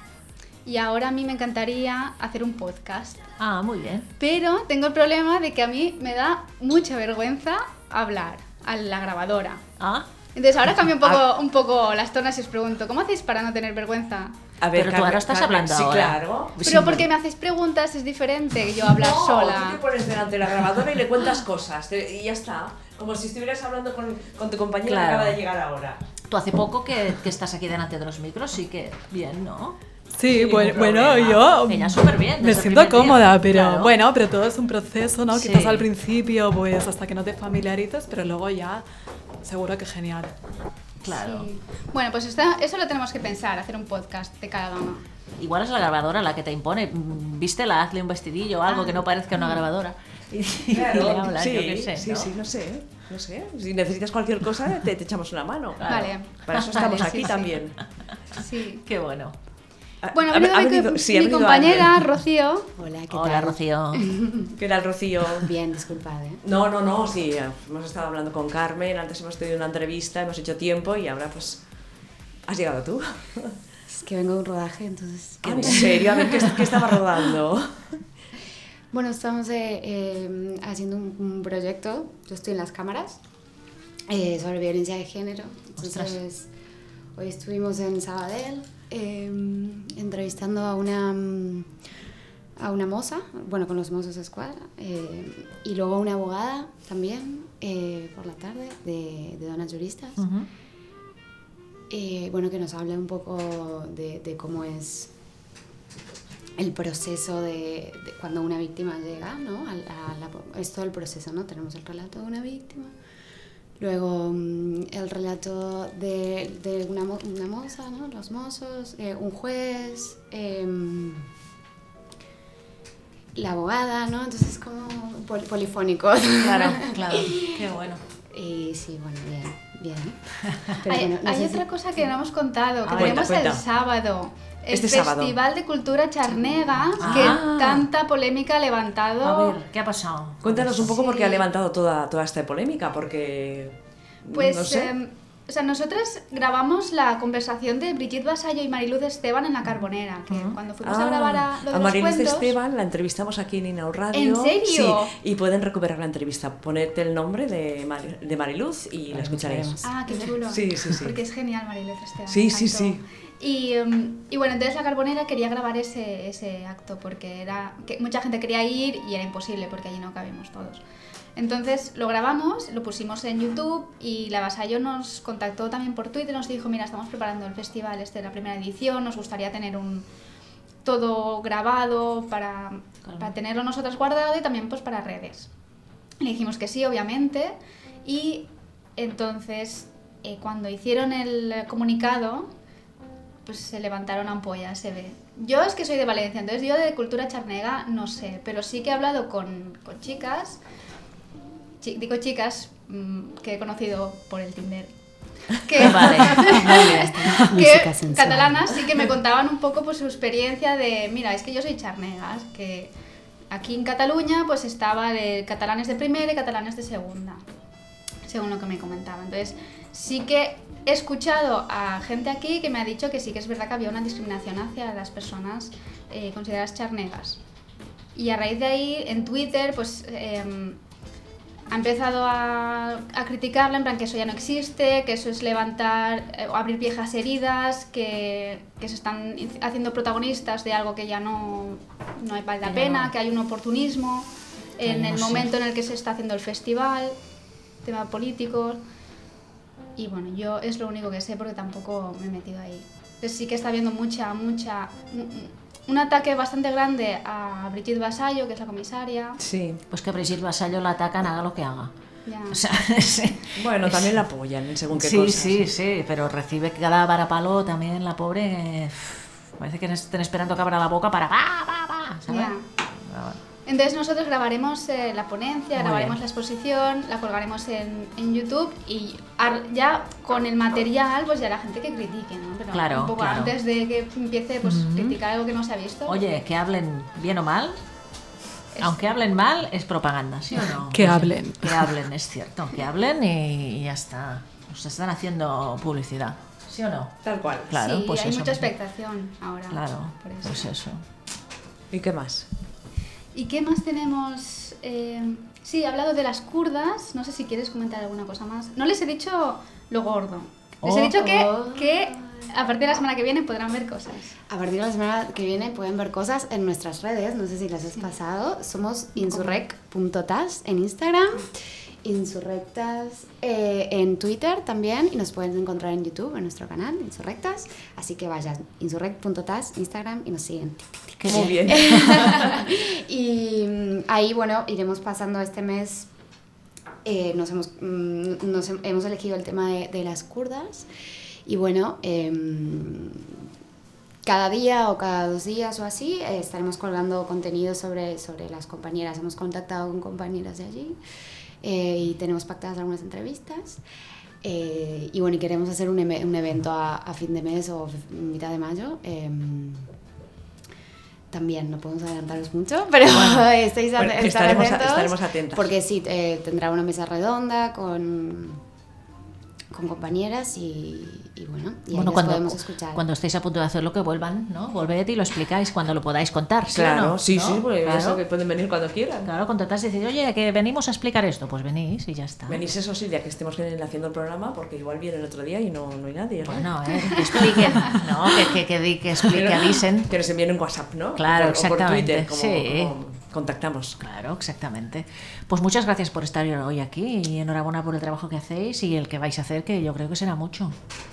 y ahora a mí me encantaría hacer un podcast. Ah, muy bien. Pero tengo el problema de que a mí me da mucha vergüenza hablar a la grabadora. Ah, Entonces ahora cambio un poco, Ah. un poco las tonas y os pregunto, ¿cómo hacéis para no tener vergüenza? A ver, pero tú Carmen- ahora estás Carmen, hablando sí, ahora. claro. Pues Pero sí, porque me hacéis preguntas es diferente que yo hablar No, sola. Tú te pones delante de la grabadora y le cuentas cosas te- y ya está. Como si estuvieras hablando con, con tu compañera que Claro. acaba de llegar ahora. Tú hace poco que, que estás aquí delante de los micros, sí que bien, ¿no? Sí, Ningún bueno, bueno, problema. yo Ella súper bien. me desde el siento primer día. cómoda, pero Claro. bueno, pero todo es un proceso, ¿no? Sí. Quizás al principio, pues hasta que no te familiarices, pero luego ya seguro que genial. Claro. Sí. Bueno, pues está- eso lo tenemos que pensar, hacer un podcast de cada uno. Igual es la grabadora la que te impone. Mm, Vístela, hazle un vestidillo o algo que no parezca una grabadora. Y, y le hablas, sí, yo qué sé. sí, ¿no? sí, no sé, no sé. Si necesitas cualquier cosa, te, te echamos una mano. Claro. Vale. Para eso estamos Vale, aquí sí, sí. también. Sí. Qué bueno. Ha- Bueno, ha Ah. ha- ha venido mi, co- venido- sí, ha mi venido compañera Rocío. Hola, ¿qué Hola, tal? Rocío. alguien. Que era el Rocío. Bien, disculpad, ¿eh? No, no, no, sí, eh, hemos estado hablando con Carmen, antes hemos tenido una entrevista, hemos hecho tiempo y ahora pues has llegado tú. Ah, Es que vengo de un rodaje, entonces... ¿En serio? A ver, ¿qué, qué estaba rodando? Bueno, estamos eh, eh, haciendo un, un proyecto, yo estoy en las cámaras, eh, sobre violencia de género. Ostras. Entonces, hoy estuvimos en Sabadell eh, entrevistando a una, mm, a una moza, bueno, con los mozos de Squad, eh, y luego a una abogada también eh, por la tarde de, de donas juristas. Ujú. Eh, bueno, que nos hable un poco de, de cómo es el proceso de, de cuando una víctima llega, ¿no? A la- a la- es todo el proceso, ¿no? Tenemos el relato de una víctima, luego mm, el relato de, de una, mo- una moza, ¿no? Los mozos, eh, un juez, em, la abogada, ¿no? Entonces es como pol- polifónico. Claro, claro. Qué bueno. Y sí, bueno, bien, bien. Pero Hay, bueno, no hay sé si- otra cosa que no hemos contado, que Ah, tenemos cuenta, el cuenta. sábado. El Este sábado. Festival de Cultura Charnega, Ah. que tanta polémica ha A levantado. ver, ¿qué ha pasado? Cuéntanos un poco Sí. por qué ha levantado toda, toda esta polémica, porque... Pues, no sé. em, o sea, nosotras grabamos la conversación de Brigitte Basallo y Mariluz Esteban en La Carbonera, que cuando fuimos a Ah, grabar a, lo de a los Mariluz cuentos- Esteban la entrevistamos aquí en Inau Radio. ¿En serio? Sí, y pueden recuperar la entrevista. Ponete el nombre de, Mari- de Mariluz y la escucharéis. Ah, qué chulo. Sí, sí, sí. Porque es genial Mariluz Esteban. Sí, me sí, encantó. sí. Y, em, y bueno, entonces la Carbonera quería grabar ese, ese acto porque era que mucha gente quería ir y era imposible porque allí no cabíamos todos. Entonces lo grabamos, lo pusimos en YouTube y la Vasallo nos contactó también por Twitter, nos dijo, mira, estamos preparando el festival, este la primera edición, nos gustaría tener un todo grabado para, para tenerlo nosotras guardado y también pues para redes. Le dijimos que sí, obviamente. Y entonces, eh, cuando hicieron el eh, comunicado, pues se levantaron ampollas, se ve. Yo es que soy de Valencia, entonces yo de cultura charnega no sé, pero sí que he hablado con, con chicas, chi- digo chicas mm, que he conocido por el Tinder, que, Vale, muy bien. Música que sensual. catalanas sí que me contaban un poco pues, su experiencia de, mira, es que yo soy charnegas, que aquí en Cataluña pues estaba de catalanes de primera y catalanes de segunda, según lo que me comentaban. Entonces sí que he escuchado a gente aquí que me ha dicho que sí que es verdad que había una discriminación hacia las personas eh, consideradas charnegas. Y a raíz de ahí, en Twitter, pues em, ha empezado a, a criticarla, en plan que eso ya no existe, que eso es levantar eh, o abrir viejas heridas, que, que se están hi- haciendo protagonistas de algo que ya no, no vale la ya pena, no- que hay un oportunismo Que en ya el no momento en el que se está haciendo el festival, tema políticos. Y bueno, yo es lo único que sé porque tampoco me he metido ahí. Pero sí que está habiendo mucha, mucha. un- Un ataque bastante grande a Brigitte Basallo, que es la comisaria. Sí. Pues que a Brigitte Vasallo la atacan, haga lo que haga. Ya. O sea, sí. Bueno, también la apoyan en según qué sí, cosas. sí, sí, pero recibe cada varapalo también la pobre. eh, parece que estén esperando que abra la boca para. ¡Va, va, va! ¿sabes? Ya. Pero bueno. Entonces nosotros grabaremos eh, la ponencia, Muy grabaremos bien. la exposición, la colgaremos en, en YouTube y ar- ya con el material pues ya la gente que critique, ¿no? Pero Claro, un poco claro. antes de que empiece pues criticar algo que no se ha visto. Oye, que hablen bien o mal. Aunque hablen mal, es propaganda, ¿sí o no? Que hablen. Que hablen, es cierto. Que hablen y, y ya está. Nos están haciendo publicidad, ¿sí o no? Tal cual. Claro, sí, pues hay eso. mucha mismo. expectación ahora. Claro, por eso. pues eso. ¿Y qué más? ¿Y qué más tenemos? Eh, sí, he hablado de las kurdas. No sé si quieres comentar alguna cosa más. No les he dicho lo gordo. Les he Oh. dicho que, que a partir de la semana que viene podrán ver cosas. A partir de la semana que viene pueden ver cosas en nuestras redes, no sé si las has pasado. Somos insurrec.tas en Instagram, insurrectas eh, en Twitter también y nos pueden encontrar en YouTube, en nuestro canal, insurrectas. Así que vayan, insurrec.tas, Instagram y nos siguen. Muy bien. y mm, ahí, bueno, iremos pasando este mes. eh, nos hemos, mm, nos hem- hemos elegido el tema de, de las kurdas. Y bueno, em, cada día o cada dos días o así eh, estaremos colgando contenido sobre, sobre las compañeras. Hemos contactado con compañeras de allí eh, y tenemos pactadas algunas entrevistas. Eh, y bueno, y queremos hacer un, eme- un evento a, a fin de mes o f- mitad de mayo. em, también no podemos adelantaros mucho, pero estáis Bueno, estar estaremos- atentos, estaremos atentas. Porque sí, eh, tendrá una mesa redonda con, con compañeras y, y bueno, y ahí bueno, nos cuando, podemos escuchar. cuando estéis a punto de hacerlo, que vuelvan, ¿no? Volved y lo explicáis cuando lo podáis contar. ¿sí o Claro, no? sí, ¿No? sí, porque Claro. eso que pueden venir cuando quieran. Claro, contratás y decís, oye, que venimos a explicar esto. Pues venís y ya está. Venís eso sí, ya que estemos haciendo el programa, porque igual viene el otro día y no, no hay nadie. ¿no? Bueno, eh, que expliquen. No, que, que, que, di- que explique, que avisen. Que nos envíen un WhatsApp, ¿no? Claro, O por- o por Twitter, exactamente, como, sí. como contactamos. Claro, exactamente. Pues muchas gracias por estar hoy aquí y enhorabuena por el trabajo que hacéis y el que vais a hacer, que yo creo que será mucho.